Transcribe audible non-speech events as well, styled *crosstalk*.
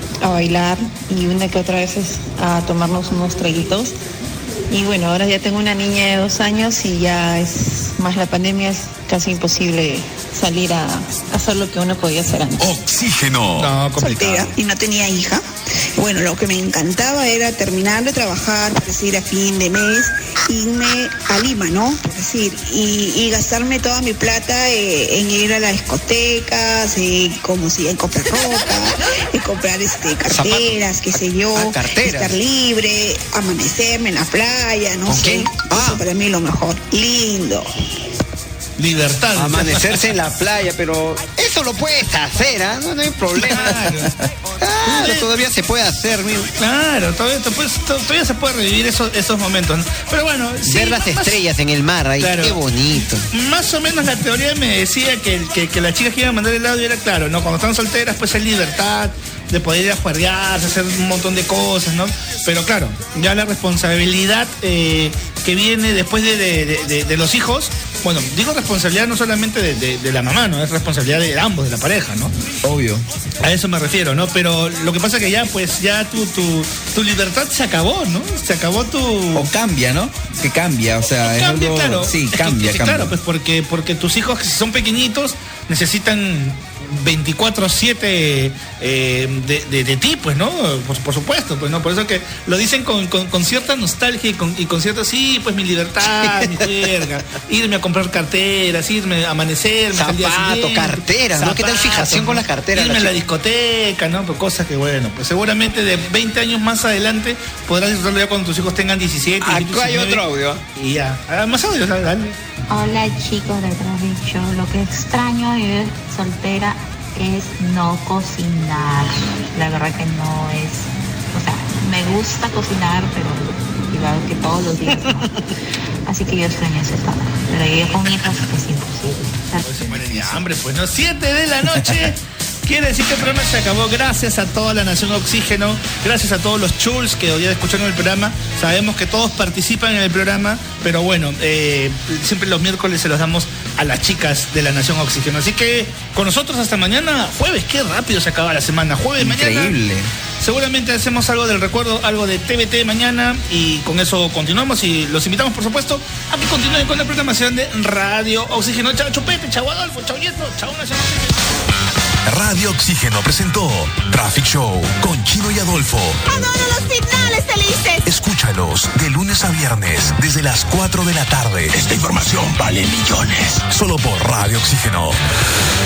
a bailar y una que otra vez es a tomarnos unos traguitos. Y bueno, ahora ya tengo una niña de dos años y ya es más la pandemia es casi imposible salir a, hacer lo que uno podía hacer antes. Oxígeno. No, soltera y no tenía hija. Bueno, lo que me encantaba era terminar de trabajar, por decir, a fin de mes, irme a Lima, ¿no? Por decir, y, y gastarme toda mi plata eh, en ir a las discotecas, eh, como si en comprar ropa, *laughs* en comprar este carteras, qué sé yo, Ah, carteras. estar libre, amanecerme en la playa, no ¿Con sé. quién? Eso para mí lo mejor. Lindo. Libertad. Amanecerse en la playa, pero eso lo puedes hacer, ¿ah? No, no hay problema. Claro, *laughs* todavía se puede hacer, amigo. Claro, todavía, to- todavía se puede revivir esos, esos momentos. ¿no? Pero bueno, sí, Ver las más- estrellas en el mar, ahí, Claro. qué bonito. Más o menos la teoría me decía que, que, que las chicas que iban a mandar el audio era claro, ¿no? Cuando están solteras, pues hay libertad de poder ir a juerguearse, hacer un montón de cosas, ¿no? Pero claro, ya la responsabilidad eh, que viene después de, de- de- de- de los hijos, bueno, digo responsabilidad no solamente de, de- de la mamá, ¿no? Es responsabilidad de ambos, de la pareja, ¿no? Obvio. A eso me refiero, ¿no? Pero lo que pasa es que ya, pues, ya tu, tu, tu libertad se acabó, ¿no? Se acabó tu... O cambia, ¿no? Que cambia, o sea, es Cambia, algo- claro. Sí, cambia, es que cambia. Claro, pues porque, porque tus hijos, que si son pequeñitos, necesitan 24-7 eh, de, de- de ti, pues, ¿no? Por, por supuesto, pues, ¿no? Por eso que lo dicen con, con- con cierta nostalgia y con, y con cierta, sí, pues mi libertad, mi *laughs* juerga, irme a comprar carteras, irme a amanecer, Zapato, carteras, ¿no? ¿Qué tal fijación con las carteras, Irme la a la discoteca, ¿no? Pues cosas que, bueno, pues seguramente de 20 años más adelante podrás disfrutarlo ya cuando tus hijos tengan 17. Acá 18, hay 19, otro audio. Y ya. Ah, más audios, dale. dale. Hola chicos de Traffic Show, lo que extraño vivir soltera es no cocinar. La verdad que no es, o sea, me gusta cocinar, pero igual que todos los días. ¿no? *laughs* Así que yo extraño esa etapa. Pero yo con hijos es imposible. Se mueren de hambre, pues no. 7 de la noche. *laughs* Quiere decir que el programa se acabó. Gracias a toda la Nación Oxígeno. Gracias a todos los chuls que hoy día escucharon el programa. Sabemos que todos participan en el programa, pero bueno, eh, siempre los miércoles se los damos a las chicas de la Nación Oxígeno. Así que con nosotros hasta mañana, jueves. Qué rápido se acaba la semana. Jueves, mañana. Increíble. Seguramente hacemos algo del recuerdo, algo de TBT mañana y con eso continuamos y los invitamos, por supuesto, a que continúen con la programación de Radio Oxígeno. Chao Chupete, chao Adolfo, chao Nieto, chao Nación Radio Oxígeno presentó Traffic Show con Chino y Adolfo. Adoro los finales felices. Escúchalos de lunes a viernes desde las 4 de la tarde. Esta información vale millones. Solo por Radio Oxígeno.